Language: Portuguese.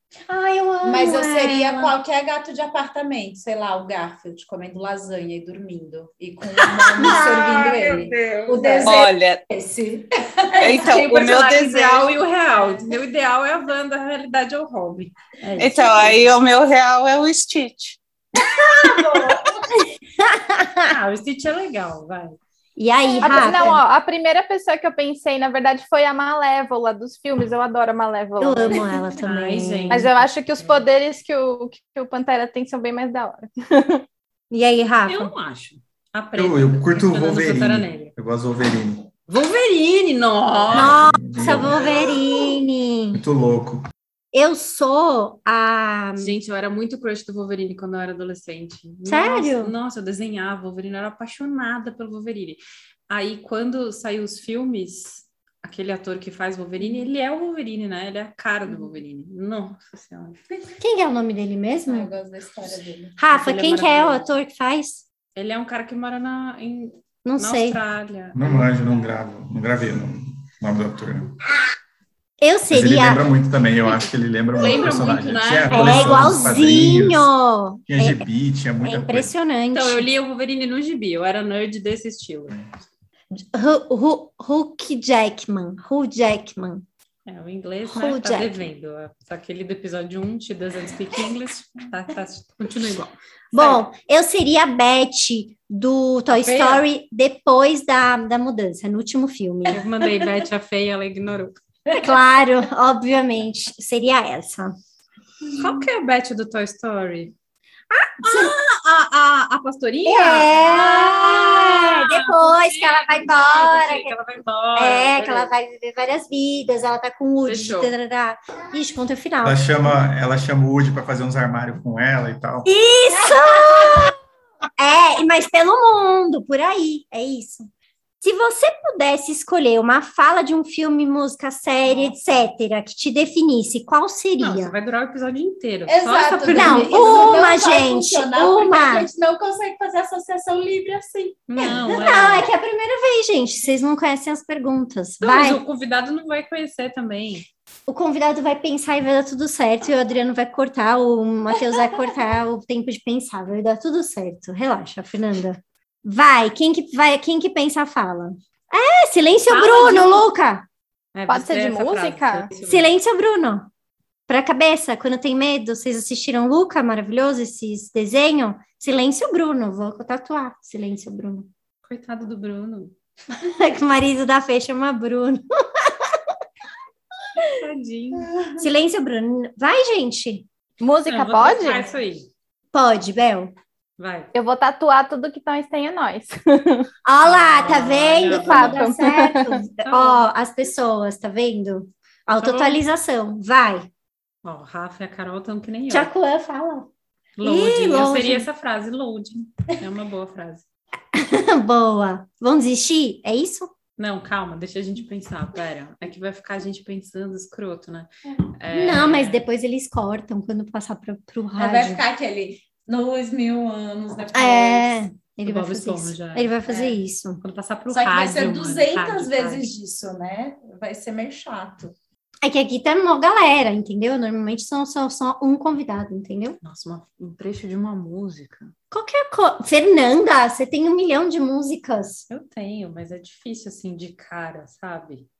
Ai, eu amo Mas eu seria é ela. qualquer gato de apartamento, sei lá, o Garfield comendo lasanha e dormindo. E com o nome servindo Ai, meu ele. Deus. o desejo Olha, é esse. então, Tem o meu personagem ideal desejo. e o real. O meu ideal é a Wanda, a realidade é o Robin. É isso. Então, aí o meu real é o Stitch. Ah, o Stitch é legal, vai. E aí, A- Rafa? Não, ó, a primeira pessoa que eu pensei, na verdade, foi a Malévola dos filmes. Eu adoro a Malévola. Eu amo ela também. Ai, gente. Mas eu acho que os poderes que o, que o Pantera tem são bem mais da hora. E aí, Rafa? Eu não acho. A preta. né? Eu, eu curto o Falando do Pantera Negra. Wolverine. Eu gosto do Wolverine. Wolverine, nossa! Nossa, Wolverine! Muito louco. Eu sou a. Gente, eu era muito crush do Wolverine quando eu era adolescente. Sério? Nossa, nossa, eu desenhava Wolverine, eu era apaixonada pelo Wolverine. Aí, quando saiu os filmes, aquele ator que faz Wolverine, ele é o Wolverine, né? Ele é a cara Uhum. do Wolverine. Nossa Senhora. Quem é o nome dele mesmo? Ah, Eu gosto da história dele. Rafa, Ele é quem que é o maravilhoso. ator que faz? Ele é um cara que mora na, em, Não na sei. Austrália. Não manjo, não gravo. Não gravei o nome o nome do ator. né? Eu Mas ele é seria. lembra muito também. Eu acho que ele lembra muito o Lembra personagem. muito, né? Tinha a É, coleção É dos quadrinhos, igualzinho! Tinha gibi, tinha É muita coisa. impressionante. Então, eu li o Wolverine no gibi, eu era nerd desse estilo. Hu- Hu- Hulk Jackman. Hulk Jackman. É, o inglês Who né, tá Jack? devendo. Aquele do episódio 1, She Doesn't Speak English, tá, tá- continua igual. Bom, eu seria a Betty do Toy feia? Story depois da, da mudança, no último filme. Eu mandei Beth a feia, ela ignorou. Claro, obviamente. Seria essa. Qual que é a Beth do Toy Story? Ah, a, a, a pastorinha? Ah, É! Depois que ela vai embora, que ela vai embora. É, que ela vai viver várias vidas, ela tá com o Woody. Fechou. tarará. Ixi, ponto final. Ela chama, ela chama o Woody pra fazer uns armários com ela e tal. Isso! É, e- mas pelo mundo, por aí, é isso. Se você pudesse escolher uma fala de um filme, música, série, etc., que te definisse, qual Não, isso seria? vai durar o episódio inteiro. Só essa É, Exato. pergunta. Não, Isso não uma, vai gente, funcionar porque uma. A gente não consegue fazer associação livre assim. Não, Não, é. é que é a primeira vez, gente. Vocês não conhecem as perguntas. Não, mas Vai, o convidado não vai conhecer também. o convidado vai pensar e vai dar tudo certo, e o Adriano vai cortar, o Matheus vai cortar o tempo de pensar, vai dar tudo certo. Relaxa, Fernanda. Vai, quem que vai, quem que pensa fala. É, silêncio Fala, um- Bruno, Bruno. Luca. É, Pode você ser de essa música? Silêncio. Silêncio Bruno. Pra cabeça, quando tem medo, vocês assistiram Luca, maravilhoso esse esse desenho? Silêncio Bruno, vou tatuar. Silêncio Bruno. Coitado do Bruno. que o marido da Fê chama Bruno. Tadinho. Silêncio Bruno. Vai, gente. Música Não, vou pode? tocar isso aí. Pode, Bel. Vai. Eu vou tatuar tudo que nós tem é nós. Olha lá, tá Olha, vendo? Como papo. dá certo? Ó, as pessoas, tá vendo? Autoatualização, vai. Ó, o Rafa e a Carol estão que nem eu. Jacuã fala. Loading. Ih, eu loading. seria essa frase, loading. É uma boa frase. Boa. Vão desistir? É isso? Não, calma, deixa a gente pensar, pera. É que vai ficar a gente pensando escroto, né? Não, mas depois eles cortam quando passar pro, pro Aí vai rádio. ficar aquele dois mil anos depois. É, ele Do vai Bob fazer isso. Esponja, é. Ele vai fazer É. isso. Quando passar pro Só que vai rádio. ser mano, 200 rádio, vezes rádio. disso, né? Vai ser meio chato. É que aqui tá uma galera, entendeu? Normalmente são só, só um convidado, entendeu? Nossa, uma- um trecho de uma música. Qualquer coisa. Fernanda, você tem um milhão de músicas. Eu tenho, mas é difícil assim de cara, sabe?